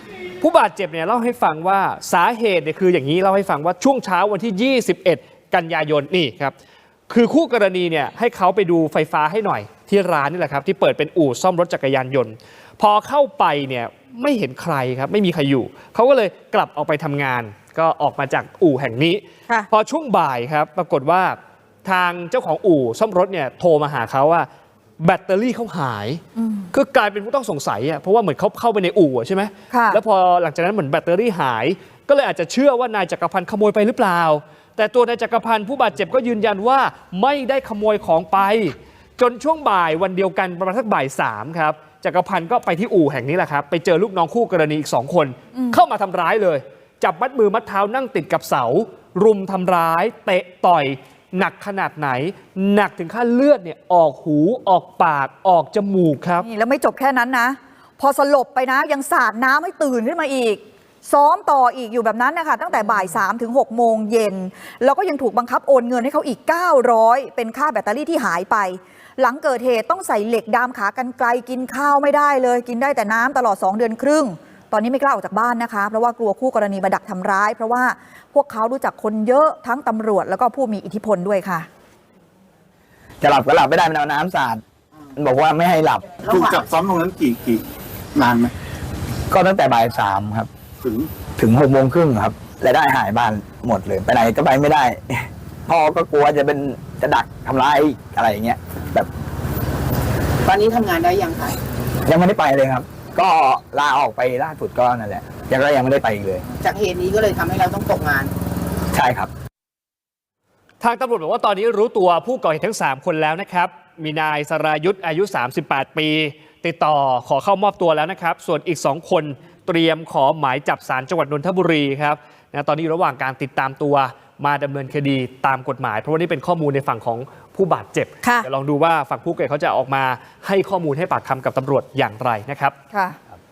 ผู้บาดเจ็บเนี่ยเล่าให้ฟังว่าสาเหตุเนี่ยคืออย่างนี้เล่าให้ฟังว่าช่วงเช้าวันที่ 21 กันยายนนี่ครับคือคู่กรณีเนี่ยให้เขาไปดูไฟฟ้าให้หน่อย ที่ร้านนี่แหละครับ ที่เปิดเป็นอู่ซ่อมรถจักรยานยนต์ พอเข้าไปเนี่ยไม่เห็นใครครับไม่มีใครอยู่ เขาก็เลยกลับออกไปทำงาน ก็ออกมาจากอู่แห่งนี้ค่ะพอช่วงบ่ายครับปรากฏว่าทางเจ้าของอู่ซ่อมรถเนี่ยโทรมาหาเขาว่าแบตเตอรี่เขาหาย คือกลายเป็นผู้ต้องสงสัยอะเพราะว่าเหมือนเขาเข้าไปในอู่อะใช่ไหมค่ะแล้วพอหลังจากนั้นเหมือนแบตเตอรี่หาย ก็เลยอาจจะเชื่อว่านายจักรพันธ์ขโมยไปหรือเปล่า แต่ตัวนายจักรพันธ์ผู้บาดเจ็บก็ยืนยันว่าไม่ได้ขโมยของไป จนช่วงบ่ายวันเดียวกันประมาณสักบ่ายสามครับจักรพันธ์ก็ไปที่อู่แห่งนี้แหละครับ ไปเจอลูกน้องคู่กรณีอีกสองคน เข้ามาทำร้ายเลย จับมัดมือมัดเท้านั่งติดกับเสา รุมทำร้าย เตะต่อย หนักขนาดไหน หนักถึงขั้นเลือดเนี่ยออกหูออกปากออกจมูกครับนี่แล้วไม่จบแค่นั้นนะ พอสลบไปนะยังสาดน้ำให้ตื่นขึ้นมาอีก ซ้อมต่ออีกอยู่แบบนั้นนะคะตั้งแต่บ่าย3ามถึง6โมงเย็น แล้วก็ยังถูกบังคับโอนเงินให้เขาอีก 900 เป็นค่าแบตเตอรี่ที่หายไป หลังเกิดเหตุต้องใส่เหล็กดามขากันไกลกินข้าวไม่ได้เลย กินได้แต่น้ำตลอด 2 เดือนครึ่ง ตอนนี้ไม่กล้าออกจากบ้านนะคะ เพราะว่ากลัวคู่กรณีมาดักทำร้าย เพราะว่าพวกเขารู้จักคนเยอะทั้งตำรวจแล้วก็ผู้มีอิทธิพลด้วยค่ะ จะหลับก็หลับไม่ได้มันเอาน้ำสาดมันบอกว่าไม่ให้หลับ ถูกจับซ้อมตรงนั้นกี่กี่นานไหมก็ตั้งแต่บ่ายสามครับ ถึงถึงหกโมงครึ่งครับรายได้หายบ้านหมดเลยไปไหนก็ไปไม่ได้ พ่อก็กลัวจะเป็นจะดักทำร้ายอะไรอย่างเงี้ยแบบตอนนี้ทำงานได้ยังคะยังไม่ได้ไปเลยครับ ก็ลาออกไปล่าสุดก็นั่นแหละยังก็ยังไม่ได้ไปอีกเลย จากเหตุนี้ก็เลยทำให้เราต้องตกงาน ใช่ครับ ทางตำรวจบอกว่าตอนนี้รู้ตัวผู้ก่อเหตุทั้ง 3 คนแล้วนะครับ มีนายสรายุทธอายุ 38 ปี ติดต่อขอเข้ามอบตัวแล้วนะครับ ส่วนอีก 2 คน เตรียมขอหมายจับสารจังหวัดนนทบุรีครับนะตอนนี้อยู่ระหว่างการติดตามตัวมาดำเนินคดีตามกฎหมาย เพราะว่านี่เป็นข้อมูลในฝั่งของผู้บาดเจ็บเดี๋ยวลองดูว่าฝั่งผู้เกิดเขาจะออกมาให้ข้อมูลให้ปากคำกับตำรวจอย่างไรนะครับค่ะ